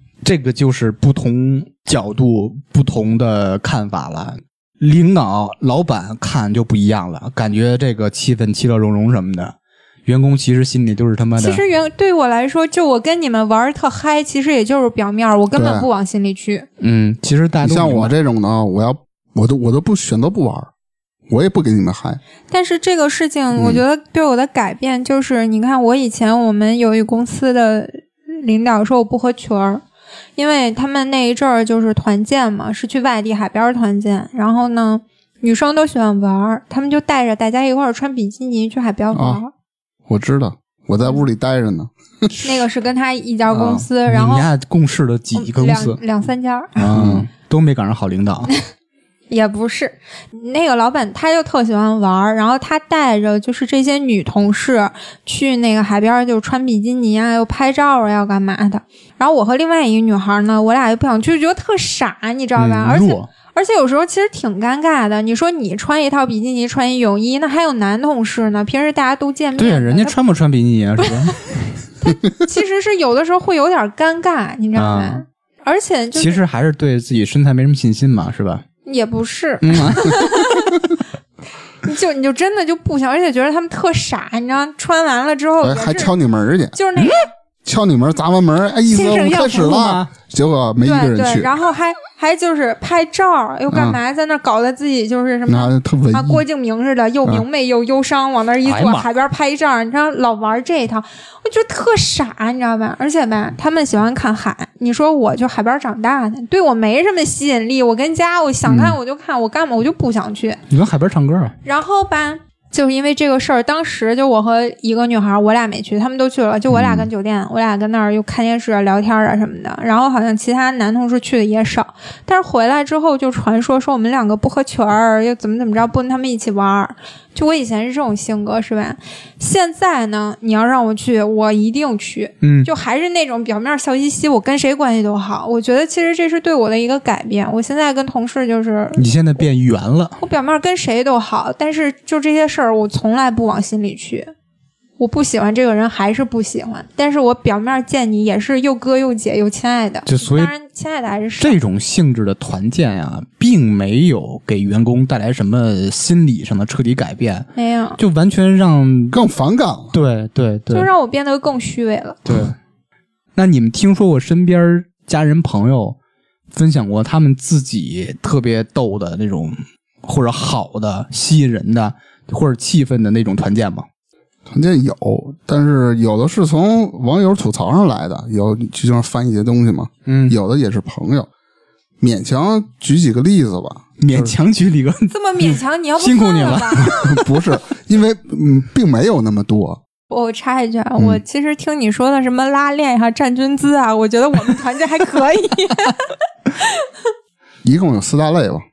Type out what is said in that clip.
这个就是不同角度、不同的看法了。领导、老板看就不一样了，感觉这个气氛其乐融融什么的。员工其实心里都是他啊妈的其，实原对我来说，就我跟你们玩儿特嗨，其实也就是表面儿，我根本对不往心里去。嗯，其实大家你都像明白我这种的，我要我都我都不选择不玩儿，我也不给你们嗨。但是这个事情，嗯我觉得对我的改变就是，你看我以前我们有一公司的领导说我不合群儿，因为他们那一阵儿就是团建嘛，是去外地海边儿团建，然后呢，女生都喜欢玩儿，他们就带着大家一块儿穿比基尼去海边玩哦儿，我知道，我在屋里待着呢。那个是跟他一家公司，啊你然们后嗯嗯家共事了几个公司两两嗯三家儿。啊，都没赶上好领导。也不是，那个老板他就特喜欢玩儿，然后他带着就是这些女同事去那个海边儿，就穿比基尼啊，又拍照啊，要干嘛的。然后我和另外一个女孩呢，我俩就不想去，觉得特傻，你知道吧？嗯而且弱而且有时候其实挺尴尬的。你说你穿一套比基尼，穿一泳衣，那还有男同事呢，平时大家都见面的，对啊人家穿不穿比基尼啊？是吧？他其实是有的时候会有点尴尬，你知道吧？啊而且就其是实还是对自己身材没什么信心嘛，是吧？也不是， 嗯啊，你就你就真的就不想，而且觉得他们特傻，你知道，穿完了之后哎，哦也还是敲你门儿去，就是那个、敲你门儿砸完门儿，哎，意思先我生们要开始服务了吗，结果没一个对人对，去，啊然后还还就是拍照又干嘛，在那搞得自己就是什么。那特文啊，郭艺。敬明似的，又明媚又忧伤，往那儿一哎坐，呀妈海边拍照，你知道老玩这一套，我觉得特傻，你知道吧？而且吧，他们喜欢看海，你说我就海边长大的，对我没什么吸引力。我跟家我想嗯看我就看，我干嘛我就不想去。你跟海边唱歌啊？然后吧，就是因为这个事儿，当时就我和一个女孩儿，我俩没去，他们都去了，就我俩跟酒店，我俩跟那儿又看电视、啊、聊天啊什么的。然后好像其他男同事去的也少，但是回来之后就传说说我们两个不合群儿，又怎么怎么着，不跟他们一起玩儿。就我以前是这种性格是吧？现在呢，你要让我去，我一定去。嗯，就还是那种表面笑嘻嘻，我跟谁关系都好。我觉得其实这是对我的一个改变。我现在跟同事就是你现在变圆了，我表面跟谁都好，但是就这些事儿，我从来不往心里去。我不喜欢这个人，还是不喜欢，但是我表面见你也是又哥又姐又亲爱的，就所以当然亲爱的还是少这种性质的团建啊，并没有给员工带来什么心理上的彻底改变，没有，就完全让更反感了，对对对，就让我变得更虚伪了。对。那你们听说过身边家人朋友分享过他们自己特别逗的那种，或者好的、吸引人的，或者气氛的那种团建吗？团建有，但是有的是从网友吐槽上来的，有就像翻一些东西嘛，嗯有的也是朋友，勉强举几个例子吧， 勉强举几个，这么勉强，你要不辛苦算你了 吧？不是因为嗯，并没有那么多，我插一句嗯啊，我其实听你说的什么拉练啊、站军姿啊，我觉得我们团建还可以。一共有四大类吧。